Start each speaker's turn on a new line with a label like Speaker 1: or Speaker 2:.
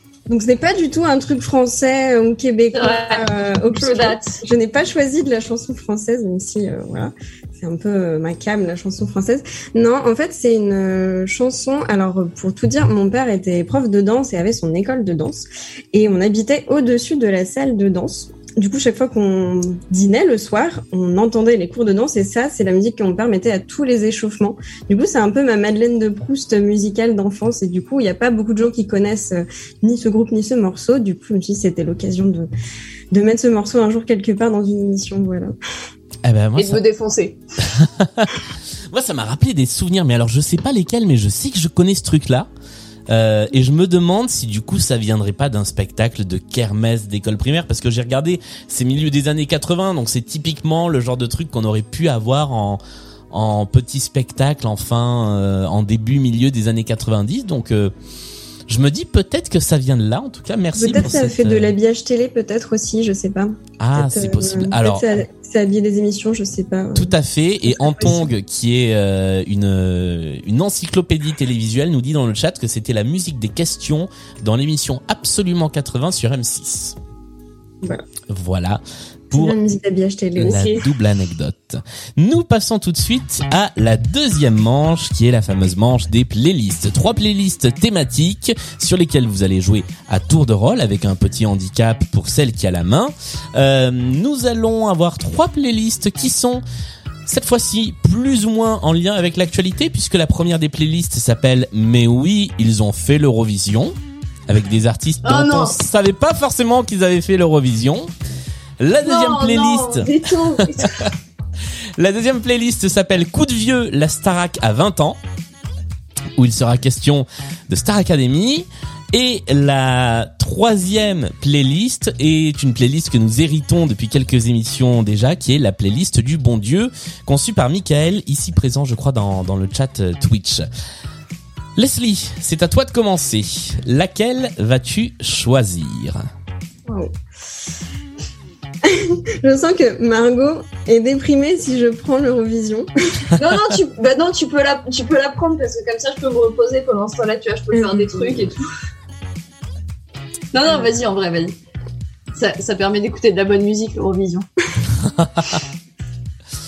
Speaker 1: Donc, ce n'est pas du tout un truc français ou québécois.
Speaker 2: Ouais.
Speaker 1: euh. Je n'ai pas choisi de la chanson française, même si, euh, voilà, c'est un peu euh, ma cam, la chanson française. Non, en fait, c'est une euh, chanson. Alors, euh, pour tout dire, mon père était prof de danse et avait son école de danse. Et on habitait au-dessus de la salle de danse. Du coup, chaque fois qu'on dînait le soir, on entendait les cours de danse et ça, c'est la musique qu'on permettait à tous les échauffements. Du coup, c'est un peu ma Madeleine de Proust musicale d'enfance et du coup, il n'y a pas beaucoup de gens qui connaissent euh, ni ce groupe ni ce morceau. Du coup, je me suis dit, c'était l'occasion de, de mettre ce morceau un jour quelque part dans une émission, voilà.
Speaker 3: Eh ben moi,
Speaker 2: Et de
Speaker 3: ça,
Speaker 2: me défoncer.
Speaker 3: moi, ça m'a rappelé des souvenirs, mais alors je sais pas lesquels, mais je sais que je connais ce truc-là. Euh, et je me demande si du coup ça viendrait pas d'un spectacle de kermesse d'école primaire parce que j'ai regardé c'est milieu des années 80 donc c'est typiquement le genre de truc qu'on aurait pu avoir en en petit spectacle enfin euh, en début milieu des années 90 donc euh, je me dis peut-être que ça vient de là en tout cas. Merci
Speaker 1: Peut-être ça
Speaker 3: cette,
Speaker 1: fait de
Speaker 3: euh,
Speaker 1: l'habillage télé, peut-être aussi, je sais pas.
Speaker 3: ah c'est
Speaker 1: euh,
Speaker 3: possible
Speaker 1: peut-être
Speaker 3: alors
Speaker 1: ça, ça habillé des émissions, je sais pas.
Speaker 3: Tout à fait. Et Antong, qui est euh, une euh, une encyclopédie télévisuelle, nous dit dans le chat que c'était la musique des questions dans l'émission Absolument 80 sur M6.
Speaker 1: Voilà.
Speaker 3: Pour la double anecdote. Nous passons tout de suite à la deuxième manche, qui est la fameuse manche des playlists. Trois playlists thématiques sur lesquelles vous allez jouer à tour de rôle avec un petit handicap pour celle qui a la main. Euh, nous allons avoir trois playlists qui sont cette fois-ci plus ou moins en lien avec l'actualité puisque la première des playlists s'appelle Mais oui, ils ont fait l'Eurovision avec des artistes
Speaker 2: Oh
Speaker 3: dont
Speaker 2: non.
Speaker 3: on savait pas forcément qu'ils avaient fait l'Eurovision. La deuxième
Speaker 2: Non,
Speaker 3: playlist,
Speaker 2: non, du tout.
Speaker 3: la deuxième playlist s'appelle Coup de vieux, la Starac à 20 ans, où il sera question de Star Academy. Et la troisième playlist est une playlist que nous héritons depuis quelques émissions déjà, qui est la playlist du bon Dieu, conçue par Michael, ici présent je crois dans, dans le chat euh, Twitch. Leslie, c'est à toi de commencer. Laquelle vas-tu choisir?
Speaker 1: je sens que Margot est déprimée si je prends l'Eurovision.
Speaker 2: non, non, tu, bah non, tu peux la, tu peux la prendre parce que comme ça, je peux me reposer pendant ce temps-là, tu vois, je peux faire des trucs et tout. Non, non, vas-y, en vrai, vas-y. Ça, ça permet d'écouter de la bonne musique, l'Eurovision.